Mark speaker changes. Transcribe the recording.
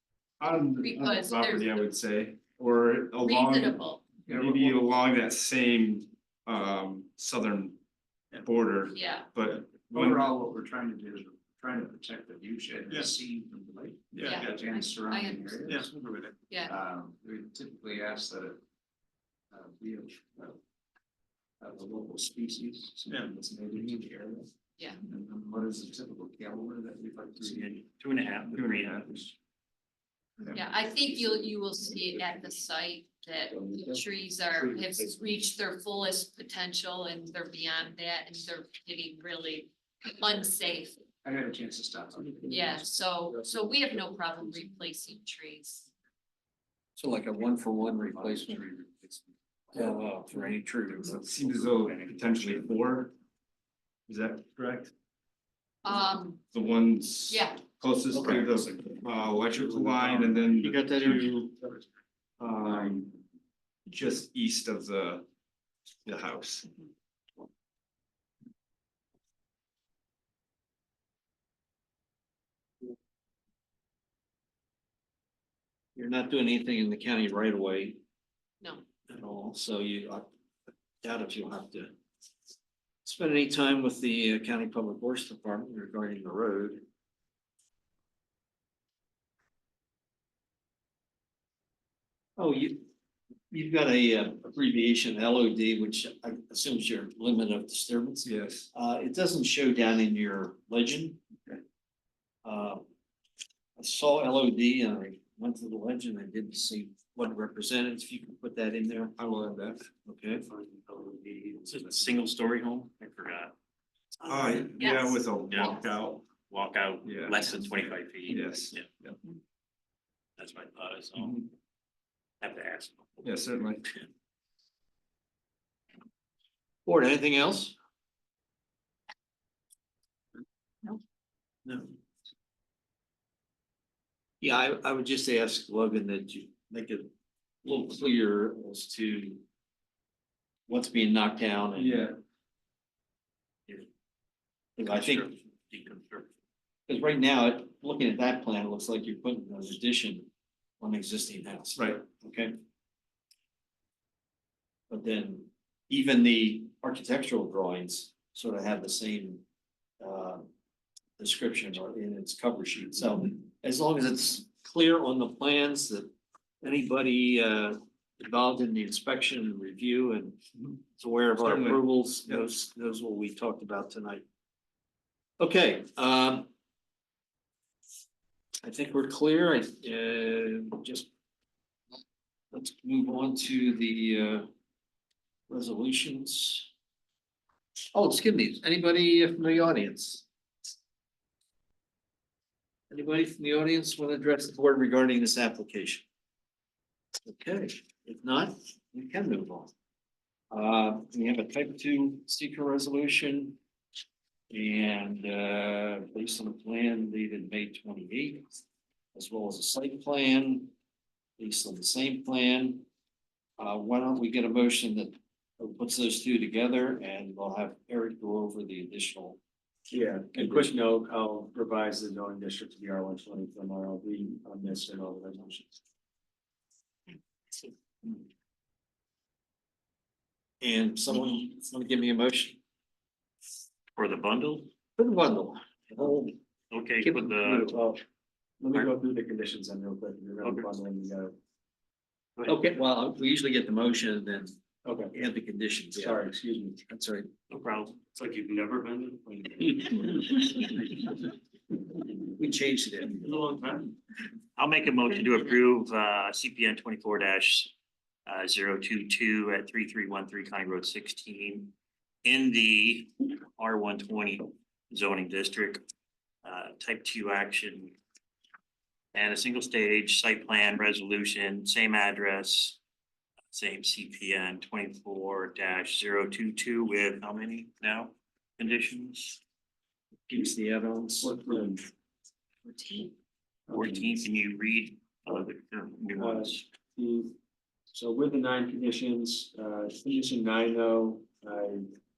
Speaker 1: On the- on the
Speaker 2: Because
Speaker 1: property, I would say, or along,
Speaker 2: reasonable,
Speaker 1: maybe along that same um southern border,
Speaker 2: yeah.
Speaker 1: but. when-
Speaker 3: Overall, what we're trying to do is we're trying to protect the viewshed and
Speaker 1: Yeah.
Speaker 3: the scene from the lake.
Speaker 1: Yeah,
Speaker 2: Yeah.
Speaker 3: And the surrounding
Speaker 2: understand.
Speaker 3: areas.
Speaker 2: Yeah.
Speaker 3: Um, we typically ask that it uh, be of, uh, of the local species, something that's native to the area.
Speaker 2: Yeah.
Speaker 3: And then what is the typical caliber that we'd like to see?
Speaker 4: Two and a half,
Speaker 1: Two
Speaker 4: three
Speaker 1: and
Speaker 4: and
Speaker 1: a
Speaker 4: a half.
Speaker 1: half.
Speaker 2: Yeah, I think you'll, you will see it at the site that the trees are, have reached their fullest potential and they're beyond that and they're getting really unsafe.
Speaker 3: I had a chance to stop. on it.
Speaker 2: Yeah, so, so we have no problem replacing trees.
Speaker 4: So like a one for one replacement.
Speaker 1: Yeah.
Speaker 4: Uh, for any tree.
Speaker 1: It seems as though potentially four. Is that correct?
Speaker 2: Um,
Speaker 1: The ones.
Speaker 2: yeah,
Speaker 1: Closest to the uh electrical line and then.
Speaker 4: You got that,
Speaker 1: to, Um, just east of the, the house.
Speaker 4: You're not doing anything in the county right away
Speaker 2: no,
Speaker 4: at all, so you, I doubt if you'll have to. Spend any time with the uh, county public works department regarding the road. Oh, you, you've got a uh, abbreviation LOD, which I assume is your limit of disturbance.
Speaker 1: Yes.
Speaker 4: Uh, it doesn't show down in your legend.
Speaker 1: Okay.
Speaker 4: Uh, I saw LOD and I went to the legend. I didn't see what it represented. If you can put that in there,
Speaker 1: I will add that.
Speaker 4: okay? It's a single story home. I forgot.
Speaker 1: Uh, yeah,
Speaker 2: Yes.
Speaker 1: with a
Speaker 5: Yeah.
Speaker 1: walkout,
Speaker 5: walk out
Speaker 1: Yeah.
Speaker 5: less than twenty-five feet.
Speaker 1: yes.
Speaker 5: Yeah. That's my thought, so I'll
Speaker 1: Mhm.
Speaker 5: have to ask.
Speaker 1: Yeah, certainly.
Speaker 4: Board, anything else?
Speaker 2: No.
Speaker 4: No. Yeah, I, I would just ask Logan that you make it a little clearer as to what's being knocked down and.
Speaker 1: Yeah,
Speaker 4: I think, because right now, it- looking at that plan, it looks like you're putting an addition on an existing house.
Speaker 1: right.
Speaker 4: Okay. But then even the architectural drawings sort of have the same uh, description or in its cover sheet. So
Speaker 1: Mm-hmm.
Speaker 4: as long as it's clear on the plans that anybody uh, involved in the inspection and review and is aware of our
Speaker 1: Mm-hmm. Certainly.
Speaker 4: approvals,
Speaker 1: Yeah.
Speaker 4: knows, knows what we talked about tonight. Okay, um. I think we're clear. I, uh, just. Let's move on to the, uh, resolutions. Oh, excuse me, anybody from the audience? Anybody from the audience want to address the board regarding this application? Okay, if not, we can move on. Uh, we have a type two seeker resolution. And, uh, based on the plan dated May twenty eighth, as well as a site plan, based on the same plan. Uh, why don't we get a motion that puts those two together and we'll have Eric go over the additional.
Speaker 6: Yeah, and question, no, I'll revise the zoning district to the R one twenty from RLB on this and all the resolutions.
Speaker 4: And someone, someone give me a motion.
Speaker 5: For the bundle,
Speaker 4: Put the bundle. Oh,
Speaker 5: okay,
Speaker 4: Keep
Speaker 5: put
Speaker 6: No,
Speaker 5: the,
Speaker 6: Well, let me go through the conditions then real quick. You're gonna
Speaker 5: Okay.
Speaker 6: bundle them together.
Speaker 4: Okay, well, we usually get the motion and then
Speaker 6: Okay,
Speaker 4: add the conditions. yeah.
Speaker 6: sorry, excuse me.
Speaker 4: That's right.
Speaker 5: no problem, it's like you've never been.
Speaker 4: We changed it.
Speaker 5: It's a long time. I'll make a motion to approve uh CPN twenty-four dash uh 022 at three three one three County Road sixteen in the R one twenty zoning district, uh type two action. And a single stage site plan resolution, same address, same CPN twenty-four 22 with how many now conditions?
Speaker 4: Gives the add-ons.
Speaker 5: Fourteen, can you read uh, the the new ones?
Speaker 6: The- So with the nine conditions, uh, condition nine though, I